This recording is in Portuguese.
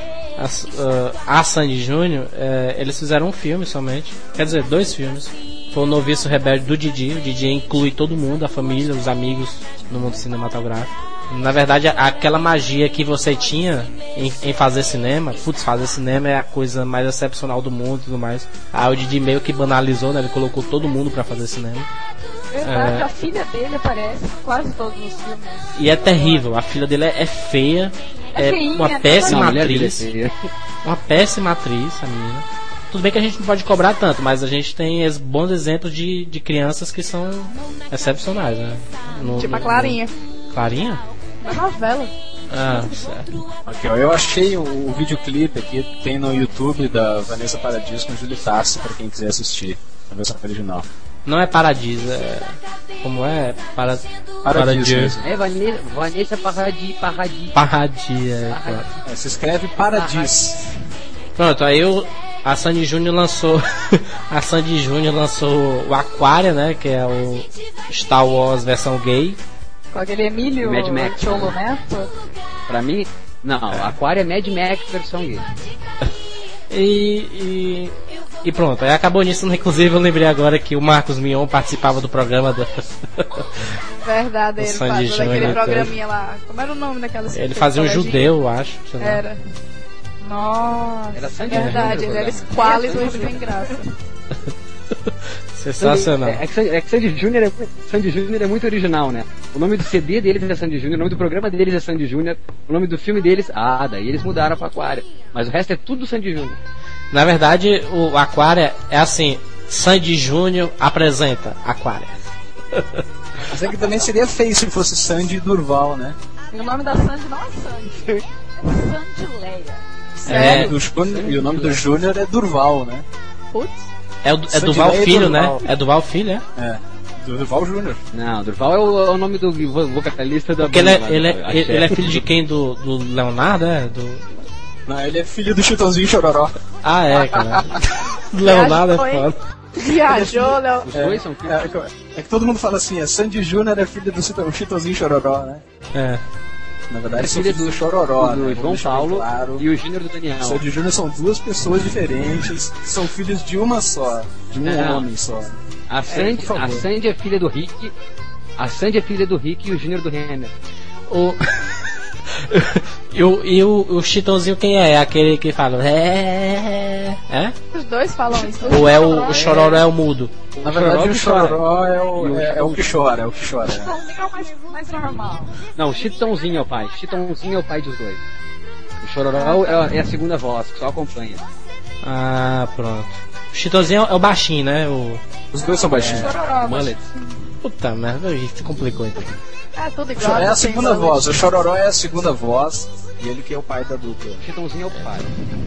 A, ah, a Sandy Júnior, é, eles fizeram um filme somente. Quer dizer, dois filmes. Foi o Noviço Rebelde do Didi. O Didi inclui todo mundo, a família, os amigos no mundo cinematográfico. Na verdade, aquela magia que você tinha em, em fazer cinema, putz, fazer cinema é a coisa mais excepcional do mundo e tudo mais. Aí o Didi meio que banalizou, né? Ele colocou todo mundo pra fazer cinema. Verdade, É. a filha dele aparece quase todos os filmes. E é terrível, a filha dele é, é feia, É é, feinha, uma né? péssima é atriz. Uma péssima atriz, a menina. Tudo bem que a gente não pode cobrar tanto, mas a gente tem bons exemplos de, de crianças que são excepcionais, né? No- Tipo a Clarinha. no- Clarinha? Da novela. Ah, certo. Ó, eu achei o, o videoclipe aqui, tem no YouTube da Vanessa Paradis com Julie Tassi, pra quem quiser assistir. A versão original. Não é Paradis, é. Como é? Para... Paradis mesmo. É Vanessa, Vanessa Paradis, Paradis. Paradis, é. claro. É, se escreve Paradis. Pronto, aí o, a Sandy Júnior lançou. a Sandy Júnior lançou o Aquária, né? Que é o Star Wars versão gay. Com aquele Emílio Mad Max. Cholo Neto. Pra mim, não, Aquário é Mad Max versão gay. E, e, e pronto, aí acabou nisso, né? inclusive eu lembrei agora que o Marcos Mion participava do programa do... Verdade, O ele Sandy fazia daquele né, programinha lá. Como era o nome daquela Ele fazia um judeu, eu acho. lá. Nossa. Era Sandy Verdade, Júnior, ele era programa. esquálido e sem graça. Sensacional. É, é que, Sandy- é que Sandy Júnior é, Sandy Júnior é muito original, né? O nome do CD deles é Sandy Júnior, o nome do programa deles é Sandy Júnior, o nome do filme deles, ah, daí eles mudaram pra Aquário. Mas o resto é tudo Sandy Júnior. Na verdade, o Aquária é assim: Sandy Júnior apresenta Aquária. Mas é que também seria feio se fosse Sandy Durval, né? E o nome da Sandy não é Sandy. É Sandy Leia. É, E o Júnior- E o nome do Júnior é Durval, né? Putz. É, o, é Sandy Duval Lay Filho, Durval. né? É Duval Filho, é? É. Do Duval Júnior. Não, Durval é o, é o nome do vo- vocalista da Porque ele é, banda ele, do é, Axé. ele é filho de quem? Do, do Leonardo, é? Do... Não, ele é filho do Chitãozinho Chororó. Ah, é, cara. Do Leonardo é foda. Viajou, Léo. Os dois são filhos. É, que- é que todo mundo fala assim, é Sandy Júnior é filho do Chitão- Chitãozinho Chororó, né? É. Na verdade, É filhos do Chororó, do né? João Paulo claro. e o Júnior do Daniel. Sandy Júnior são duas pessoas diferentes, são filhos de uma só, de um É. homem só. A Sandy, favor. a Sandy é filha do Rick. A Sandy é filha do Rick e o Júnior do Renner. O... e o, e o, o Chitãozinho quem é? É aquele que fala. É. É? Os dois falam isso. Ou é o, o Chororó é o mudo? Na verdade, o Chororó Chororó é o, é, é o que chora, é o que chora. Então, mais, mais normal. Não, o Chitãozinho é o pai. Chitãozinho é o pai dos dois. O Chororó é, é a segunda voz, que só acompanha. Ah, pronto. O Chitãozinho é o baixinho, né? O. Os dois são baixinhos. Mullet. Puta merda, isso complicou então. É tudo igual. É a não segunda tem voz, o Chororó é a segunda voz e ele que é o pai da dupla. Chitãozinho é o pai.